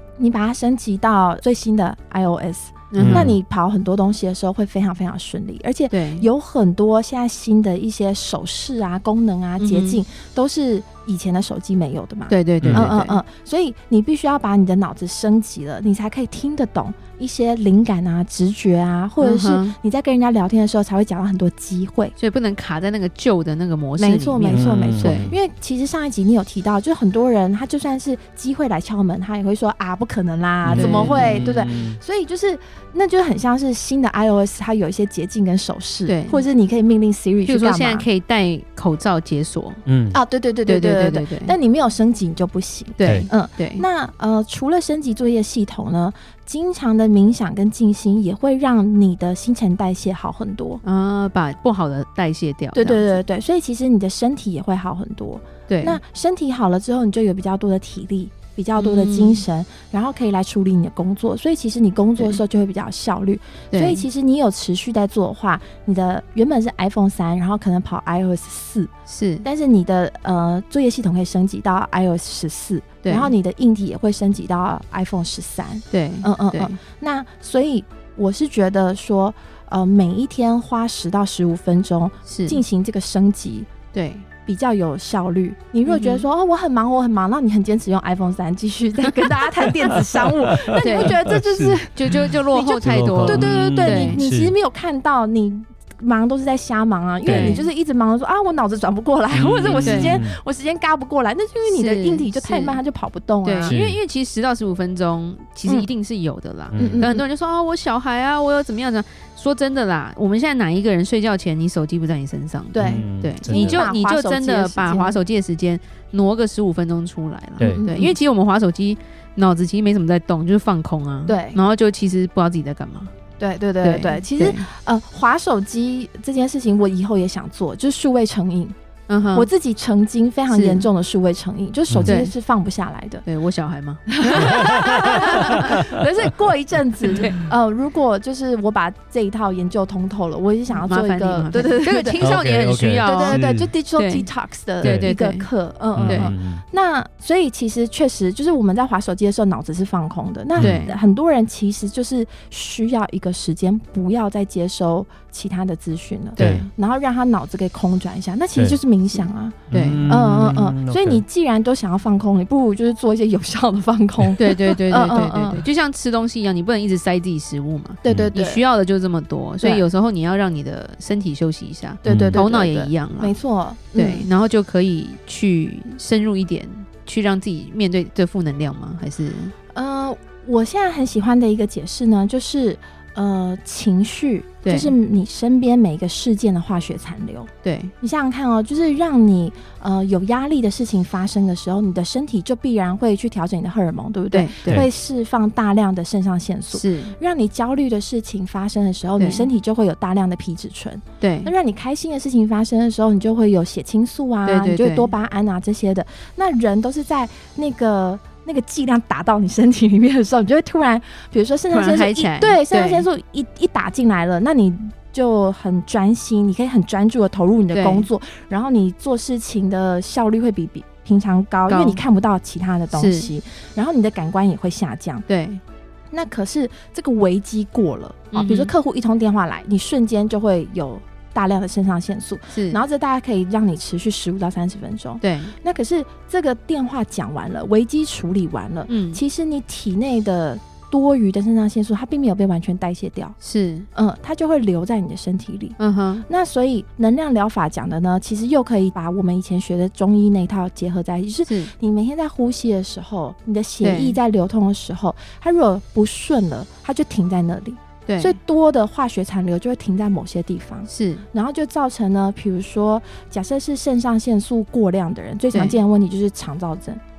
你把它升级到最新的 iOS，、嗯哼那你跑很多东西的时候会非常非常顺利，而且对有很多现在新的一些手势啊、功能啊、捷径，都是以前的手机没有的嘛。，嗯对对对，嗯嗯对嗯，嗯，所以你必须要把你的脑子升级了，你才可以听得懂一些灵感啊、直觉啊，或者嗯是哼你在跟人家聊天的时候才会讲到很多机会。所以不能卡在那个旧的那个模式里面。没错，没错，嗯没错对。因为其实上一集你有提到，就是很多人他就算是机会来敲门，他也会说啊，不可能啦，嗯怎么会，对不对？嗯所以就是，那就很像是新的 iOS，它有一些捷径跟手势，对或者是你可以命令 Siri 譬去如说干现在嘛可以戴口罩解锁，嗯啊？对对对对对对对对对。对，但你没有升级，你就不行。对嗯，对，那呃，除了升级作业系统呢，经常的冥想跟静心也会让你的新陈代谢好很多。啊把不好的代谢掉。对对这样子对对，所以其实你的身体也会好很多。对，那身体好了之后，你就有比较多的体力，比较多的精神，嗯然后可以来处理你的工作。所以其实你工作的时候就会比较有效率。对所以其实你有持续在做的话，你的原本是 iPhone 三，然后可能跑 iOS 四，是但是你的呃作业系统可以升级到 iOS 十四，对然后你的硬体也会升级到 iPhone 十三。对嗯嗯对嗯。那所以我是觉得说，呃，每一天花十到十五分钟是进行这个升级。对比较有效率。你如果觉得嗯说、哦我很忙我很忙，那你很坚持用 iPhone 三继续再跟大家谈电子 商务，哦那你会觉得这 就是就就就落你就后太多了。对对对对，对你你是其实没有看到你忙都是在瞎忙啊，因为对你就是一直忙着说啊我脑子转不过来， 或者是我时间嗯我时间嘎不过来，那就因为你的是硬体就太慢，是它就跑不动对啊，是。因为因为其实十到十五分钟其实嗯一定是有的啦。嗯可能很多人就说啊，我小孩啊，我有怎么样的？说真的啦，我们现在哪一个人睡觉前你手机不在你身上？对嗯对，真的你就把你滑就手真机的的时把间划手机的时间挪个十五分钟出来了。对嗯对，因为其实我们划手机，脑子其实没怎么在动，就是放空啊。对然后就其实不知道自己在干嘛。对对对对对，其实呃，划手机这件事情我以后也想做，就是数位成瘾。嗯哼，我自己曾经非常是严重的数位成瘾，就手嗯对机是放不下来的。对我小孩 嘛，但是过一阵子 对，呃，如果就是我把这一套研究通透了，我也想要麻做烦一你麻个烦，对对对这个对青少年很需要哦，对对对，是就 digital 对 detox 对的对一个对课，嗯嗯对嗯。那所以其实确实就是我们在划手机的时候，脑子是放空的。那对很多人其实就是需要一个时间，不要再接收其他的资讯了，对然后让他脑子给空转一下。那其实对就是冥想啊，对。嗯嗯嗯。所以你既然都想要放空，你不如就是做一些有效的放空 对对对对嗯嗯对对嗯对，就像吃东西一样，你不能一直塞自己食物嘛，对对你对，需要的就这么多，所以对有时候你要让你的身体休息一下，对对对，头脑也一样，样啊啦没，错，对，嗯然后就可以去深入一点，去让自己面对这负能量吗？还是呃，我现在很喜欢的一个解释呢，就是呃，情绪对就是你身边每一个事件的化学残留。对你想想看哦，就是让你呃有压力的事情发生的时候，你的身体就必然会去调整你的荷尔蒙，对不对？对对会释放大量的肾上腺素。是，让你焦虑的事情发生的时候，对你身体就会有大量的皮质醇；对那让你开心的事情发生的时候，你就会有血清素啊，对对你就对会多巴胺啊这些的。那人都是在那个那个剂量打到你身体里面的时候，你就会突然，比如说肾上突然腺嗨素起来一对肾上对腺素一一打进来了，那你。就很专心，你可以很专注的投入你的对工作，然后你做事情的效率会比比平常高，因高为你看不到其他的东是西，然后你的感官也会下降。对那可是这个危机过了啊，嗯比如说客户一通电话来，你瞬间就会有大量的肾上腺素，是，然后后这大概可以让你持续十五到三十分钟。对那可是这个电话讲完了，危机处理完了，嗯其实你体内的多余的肾上腺素它并没有被完全代谢掉，是嗯，它就会留在你的身体里。嗯哼那所以能量疗法讲的呢，其实又可以把我们以前学的中医那一套结合在一起，就是是你每天在呼吸的时候，你的血对液在流通的时候，它如果不顺了，它就停在那里，对，所以多的化学残留就会停在某些地方，是然后就造成呢，比如说假设是肾上腺素过量的人，最对常见的问题就是肠燥症，